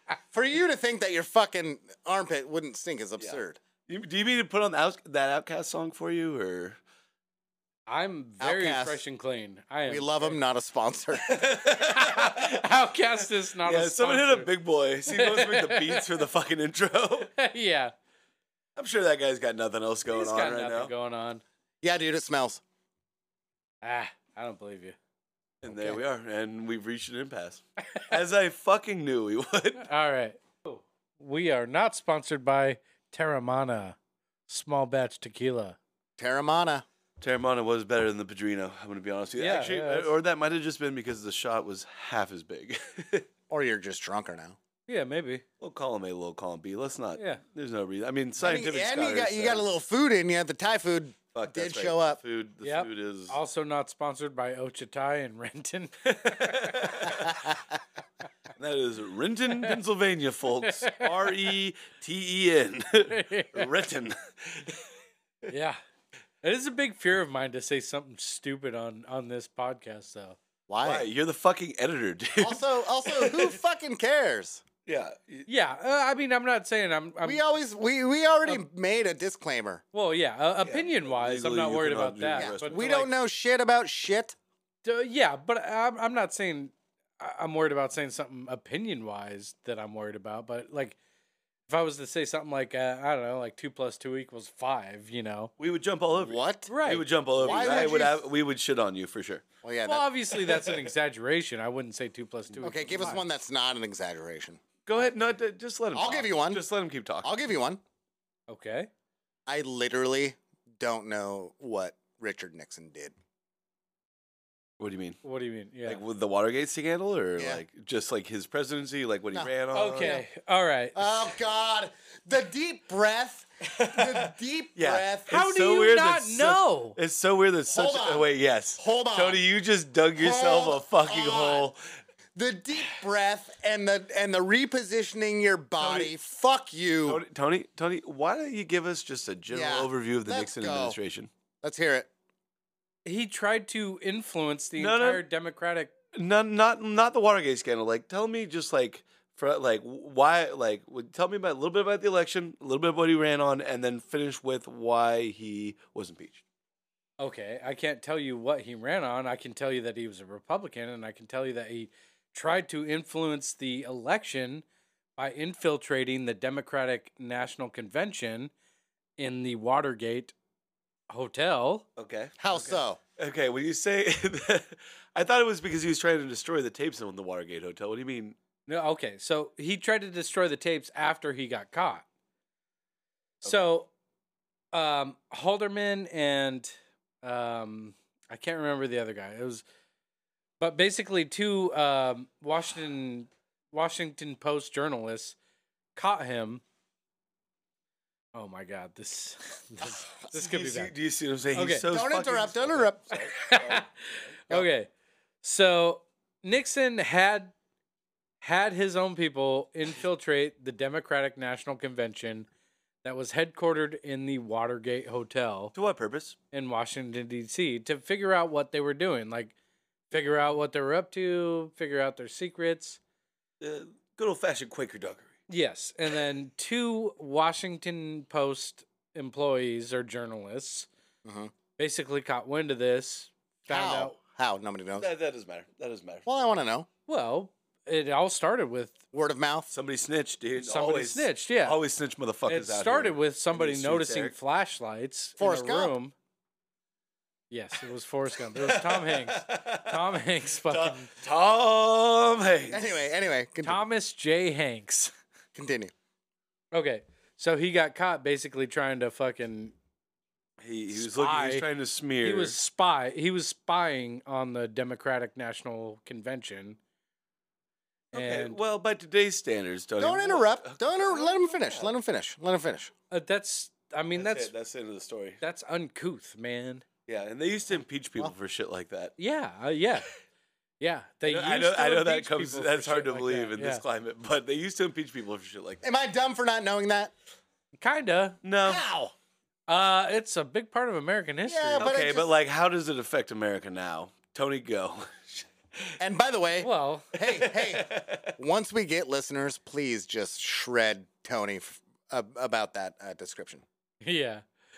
For you to think that your fucking armpit wouldn't stink is absurd. You- do you mean to put on the out- that Outcast song for you, or I'm very Outcast. fresh and clean. I am We love him, not a sponsor. Outcast is not yeah? a Someone hit a big boy. See, he must make the beats for the fucking intro. sponsor. yeah. I'm sure that guy's got nothing else going He's on got right nothing now. going on. yeah, dude, it smells. Ah, I don't believe you. and there we are, and we've reached an impasse, as I fucking knew we would. All right. We are not sponsored by Terramana small batch tequila. Terramana. Terramana was better than the Padrino. I'm gonna be honest with you. Yeah, Actually, yeah, that's- or that might have just been because the shot was half as big. Or you're just drunker now. Yeah, maybe. we'll call him A, we'll call him B. Let's not. Yeah. There's no reason. I mean, I mean, scientific. and you scholars got you got say, a little food in you. The Thai food. "Fuck, that's did show up. The food. The Yep. food is. Also not sponsored by Ochatai and Renton. That is Renton, Pennsylvania, folks. R e t e n. Renton. yeah. It is a big fear of mine to say something stupid on on this podcast though. Why? Why? You're the fucking editor, dude. also, also, who fucking cares? yeah. Yeah, uh, I mean I'm not saying I'm, I'm we always we we already made a disclaimer. well, yeah, uh, opinion wise, legally I'm not you worried cannot about do that. the rest but of We to, don't like, know shit about shit. Uh, yeah, but I'm, I'm not saying I- I'm worried about saying something opinion wise that I'm worried about, but like if I was to say something like uh, I don't know, like two plus two equals five, you know, We would jump all over. you. What? right? We would jump all over. Why you. would I you would s- have, we would shit on you for sure. Well, yeah. well, That, obviously that's an exaggeration. I wouldn't say two plus two. okay, equals give us five. one that's not an exaggeration. Go ahead. No, d- just let him. I'll talk. give you one. Just let him keep talking. I'll give you one. Okay, I literally don't know what Richard Nixon did. what do you mean? what do you mean? Yeah. Like with the Watergate scandal, or Yeah. like just like his presidency, like what he No. ran on. okay, all right. Uh, Oh God, the deep breath, the deep Yeah. breath. How it's do so you weird not that such- know? It's so weird that such. Hold on. oh, wait, yes. Hold on. Tony. You just dug yourself Hold a fucking on. hole. The deep breath and the and the repositioning your body. Fuck you. Tony, Tony, Tony, why don't you give us just a general Yeah. overview of the Let's Nixon go. administration? Let's hear it. he tried to influence the No, no. entire Democratic. No, not not the Watergate scandal. Like, tell me just like for like why like would- tell me about a little bit about the election, a little bit of what he ran on, and then finish with why he was impeached. Okay, I can't tell you what he ran on. I can tell you that he was a Republican, and I can tell you that he tried to influence the election by infiltrating the Democratic National Convention in the Watergate Hotel. Okay. How Okay. so? Okay. When you say, that, I thought it was because he was trying to destroy the tapes in the Watergate Hotel. What do you mean? No, okay. So he tried to destroy the tapes after he got caught. So um Haldeman and um I can't remember the other guy. It was but basically two um Washington Washington Post journalists caught him. Oh my god, this this this could Do be you see- bad. Do you see what I'm saying? Okay. He's so Don't fucking- interrupt, don't interrupt. Sorry, sorry. Go. okay. So Nixon had had his own people infiltrate the Democratic National Convention that was headquartered in the Watergate Hotel to what purpose? in Washington D.C. to figure out what they were doing, like figure out what they were up to, figure out their secrets. Uh, good old fashioned Quaker doggery. Yes, and then two Washington Post employees or journalists Mhm. basically caught wind of this, found How? out. How? Nobody knows. That, that doesn't matter. That doesn't matter. Well, I want to know. Well, it all started with Word of mouth. Somebody snitched, dude. Somebody always, snitched, yeah. Always snitch motherfuckers it out started here. with somebody streets, noticing Eric. flashlights Forrest in a Gump. room. Yes, it was Forrest Gump. It was Tom Hanks. Tom Hanks fucking Tom Hanks. Anyway, anyway, continue. Thomas J. Hanks. continue. Okay. So he got caught basically trying to fucking He, he was looking. He Spy. was trying to smear. he was spy he was spying on the Democratic National Convention. Okay, And well, by today's standards, Tony. Don't interrupt. Don't inter- let him finish. Let him finish. Let him finish. uh, that's I mean that's that's it. that's the end of the story. that's uncouth, man. Yeah, and they used to impeach people Well- for shit like that. Yeah, uh, yeah. Yeah, they I used know, to I know that impeach comes. people That's for hard shit to like believe that, in yeah. this climate, but they used to impeach people for shit like that. Am I dumb for not knowing that? Kinda. No, How? Uh, it's a big part of American history. Yeah, but- I okay, but just- like, how does it affect America now? Tony, go. And by the way, well, hey, hey, once we get listeners, please just shred Tony f- ab- about that uh, description. yeah,